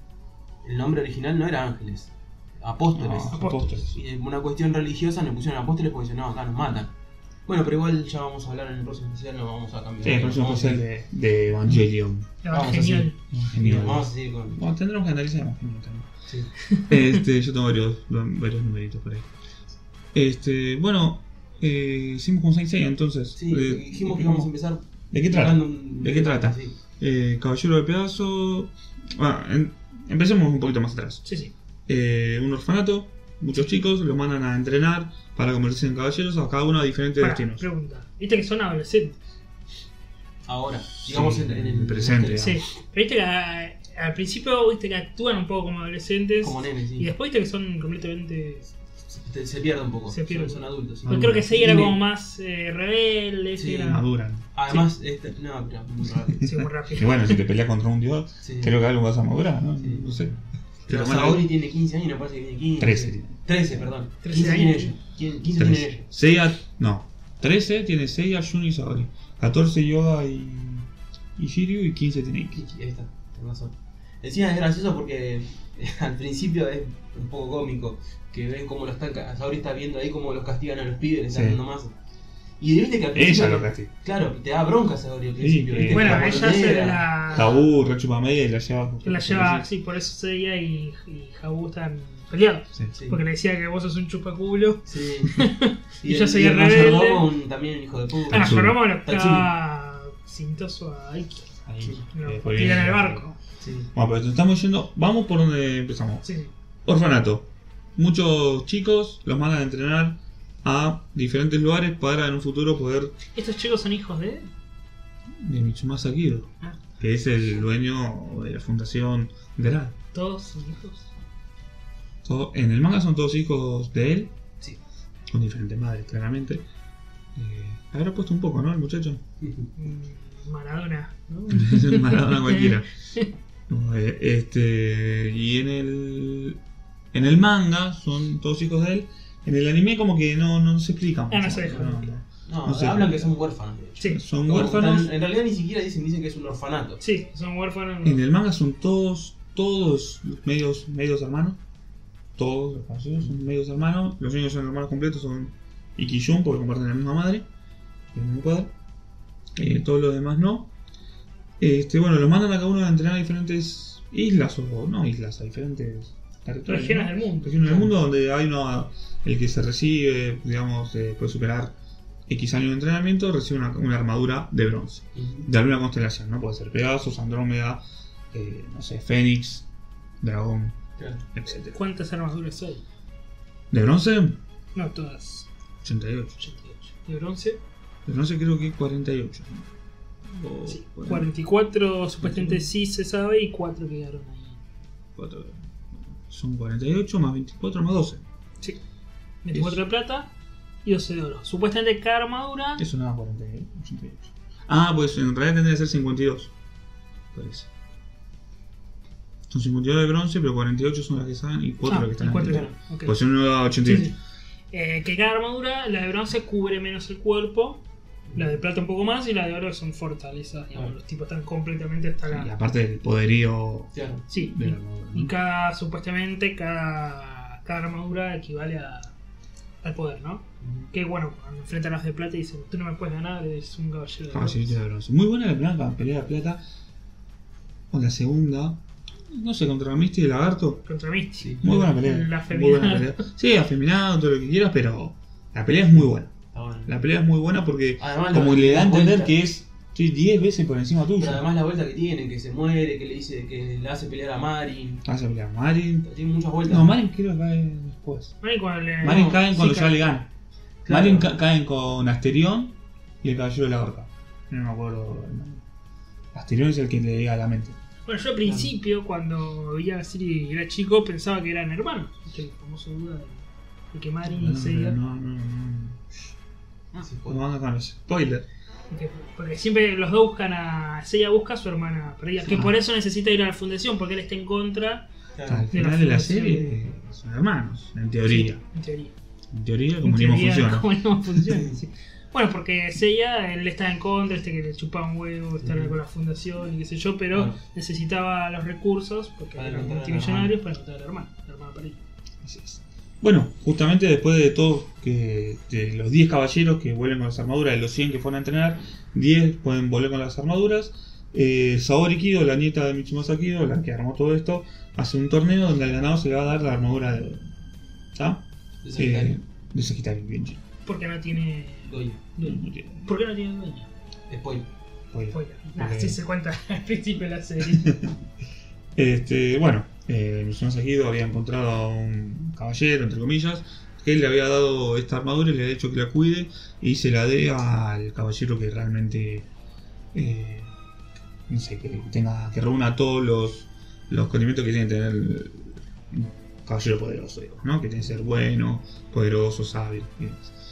El nombre original no era ángeles, apóstoles. No, apóstoles. apóstoles. Y en una cuestión religiosa le pusieron apóstoles porque dijeron, no, acá nos matan. Bueno, pero igual ya vamos a hablar en el próximo especial, no vamos a cambiar. Sí, el próximo Vamos a- especial de, de Evangelion. Era Vamos genial. Genial. Vamos a seguir con... Bueno, tendremos que analizar Evangelion también. sí. Este, yo tengo varios, varios numeritos por ahí. Este, bueno, eh, hicimos con Saint Seiya, entonces. Sí, Eh, dijimos que íbamos a empezar... ¿De qué trata? hablando un- ¿De qué trata? Sí. Eh, Caballero de Pedazo. Bueno, en- empecemos un poquito más atrás. Sí, sí. Eh, un orfanato, muchos chicos los mandan a entrenar para convertirse en caballeros, a cada uno a diferentes Pará, destinos. pregunta. Viste que son adolescentes. Ahora, digamos Sí, en, en en el presente. Sí. Pero viste que a- al principio viste que actúan un poco como adolescentes. Como nene, sí. y después viste que son completamente. Se, se pierde un poco. Se pierde. Son adultos. sí. Ah. Pues creo que Sei era Dime. como más eh, rebelde. Sí, era- Maduran. Además, este- no, pero muy raro. Sí, muy rápido. Y bueno, si te peleas contra un dios, Sí. creo que algo vas a madurar, ¿no? Sí. No sé. Pero Te lo mandan- Saori tiene 15 años, no parece que tiene 15. 13. 13, perdón. 13 15 tiene años. ella. 15 13. tiene ella. Seiya- no. 13 tiene Seiya, Shun y Saori. 14 Yoga y, y Shiryu y 15 tiene Ikki. Ahí está, tenés razón. Encima es gracioso porque al principio es un poco cómico. Que ven cómo lo están. ca- Saori está viendo ahí cómo los castigan a los pibes, le están Sí. dando más. Y viste que al principio. Ella lo castiga. Claro, te da bronca Saori al principio. eh, ¿viste? Bueno, Como ella se negra. la. Tabú, rechupa media y la lleva. Ah. la lleva, sí, por eso Seiya y, y Jabu están peleados. Sí. Sí. Porque le decía que vos sos un chupaculo. Sí. Y yo el- soy el Roger rebelde. Robo, un- también el hijo de puta. Ah, Tatsumi. Joromo lo estaba cintoso a Iki. Ahí. Lo Eh, fue bien. tiran al barco. Sí. Bueno, pero estamos yendo. Vamos por donde empezamos. Sí, sí. Orfanato. Muchos chicos los mandan a entrenar a diferentes lugares para en un futuro poder. Estos chicos son hijos de. de Mitsumasa Kido, Ah, que es el dueño de la fundación Deral. todos son hijos. Todo- en el manga son todos hijos de él. Sí. Con diferentes madres, claramente. Eh, habrá puesto un poco, ¿no? El muchacho. Mm, Maradona, ¿no? Maradona cualquiera. No, eh, este. Y en el. En el manga son todos hijos de él. En el anime como que no, no se explica mucho. Ah, no se deja. No, No sé. hablan que son huérfanos. de hecho. Sí, Son No, huérfanos. En, en realidad ni siquiera dicen, dicen que es un orfanato. sí, son huérfanos. En el manga son todos. Todos los medios, medios hermanos. Todos los caballeros son medios hermanos. Los niños son hermanos completos, son Ikiyun porque comparten la misma madre. y El mismo padre. Eh, todos los demás no. Este, bueno, los mandan a cada uno a entrenar a diferentes islas o no islas, a diferentes territorio, Regiones ¿no? del mundo. Regiones del mundo donde hay uno, el que se recibe, digamos, eh, puede superar X años de entrenamiento, recibe una, una armadura de bronce, de alguna constelación, ¿no? Puede ser Pegasus, Andrómeda, eh, no sé, Fénix, Dragón, Claro. etc. ¿Cuántas armaduras hay? ¿De bronce? No, todas. 88. 88. De bronce. De bronce creo que 48. ¿no? O sí, 40, 44 supuestamente sí se sabe y 4 quedaron ahí. cuatro. Son 48 más 24 más 12. Sí. 24 de plata y 12 de oro. Supuestamente cada armadura. Eso nada, 48. Ah, pues en realidad tendría que ser 52. Parece. Son 52 de bronce, pero 48 son las que están y 4 Ah, las que están. y cuatro en el- quedaron, ok. Pues uno da 88. Sí, sí. Eh, que cada armadura, la de bronce cubre menos el cuerpo, la de plata un poco más y la de oro son fortalezas. digamos, Ah. Los tipos están completamente hasta Y la. aparte del poderío Claro. Sí, de la y, armadura. y ¿no? cada, supuestamente, cada, cada armadura equivale a, al poder, ¿no? Que bueno, cuando enfrentan a los de plata y dicen, tú no me puedes ganar, eres un caballero de bronce". Caballerito de bronce. Muy buena la primera pelea de plata. O la segunda. No sé, contra Misty y Lagarto. Contra Misty. Sí. Muy buena pelea. La muy buena feminada. pelea. Sí, afeminado, todo lo que quieras, pero la pelea es muy buena. Está bueno. La pelea es muy buena porque Además, como la- le da a la entender vuelta- que es estoy 10 veces por encima tuyo. Pero además la vuelta que tiene, que se muere, que le dice que le hace pelear a Marin. Hace pelear a Marin. Tiene muchas vueltas. No, Marin creo que cae después. Marin cuando le- Marin No, caen cuando Eh, sí, ya cae. le ganan. Claro. Marin ca- caen con Asterión y el caballero de la horca. No me acuerdo el nombre. Mm. Asterión es el que le llega a la mente. Bueno, yo al principio, cuando veía la serie y era chico, pensaba que eran hermanos. Viste, la famosa duda de, de que Marin y No, Seiya. no, no, no. Sí, Como joder. van con los spoilers. que- Porque siempre los dos buscan a. Seiya busca a su hermana perdida. Que Ah. por eso necesita ir a la fundación, porque él está en Al contra. Claro. De Ah, la final de la fundación. serie eh, son hermanos, en teoría. Sí, en teoría. En teoría, En como ni teoría, funciona. como no funciona, sí. Bueno, porque Seiya, él está en contra, este que le chupaba un huevo, estar Ujú. con la fundación y qué sé yo, pero Claro. necesitaba los recursos, porque Para eran encontrar a la multimillonarios, para encontrar a la hermana, la hermana perdida. Así es. Bueno, justamente después de todos que de los 10 caballeros que vuelven con las armaduras, de los 100 que fueron a entrenar, 10 pueden volver con las armaduras. Eh, Saori Kido, la nieta de Michimasa Kido, la que armó todo esto, hace un torneo donde al ganado se le va a dar la armadura de. ¿Está? De Sagitario. Eh, de Sagitario, bien chido. Porque no tiene. Goyo. dueño. No tiene- ¿Por qué no tiene dueño? Spoiler. spoiler. Spoiler. Nah, Ok. sí se cuenta al principio de la serie. Este, bueno, eh, Michimasa Kido había encontrado a un caballero, entre comillas, que le había dado esta armadura y le había dicho que la cuide y se la dé al caballero que realmente, eh, no sé, que tenga, que reúna todos los, los condimentos que tiene que tener un caballero poderoso, digamos, ¿no? Que tiene que ser bueno, poderoso, sabio. y demás.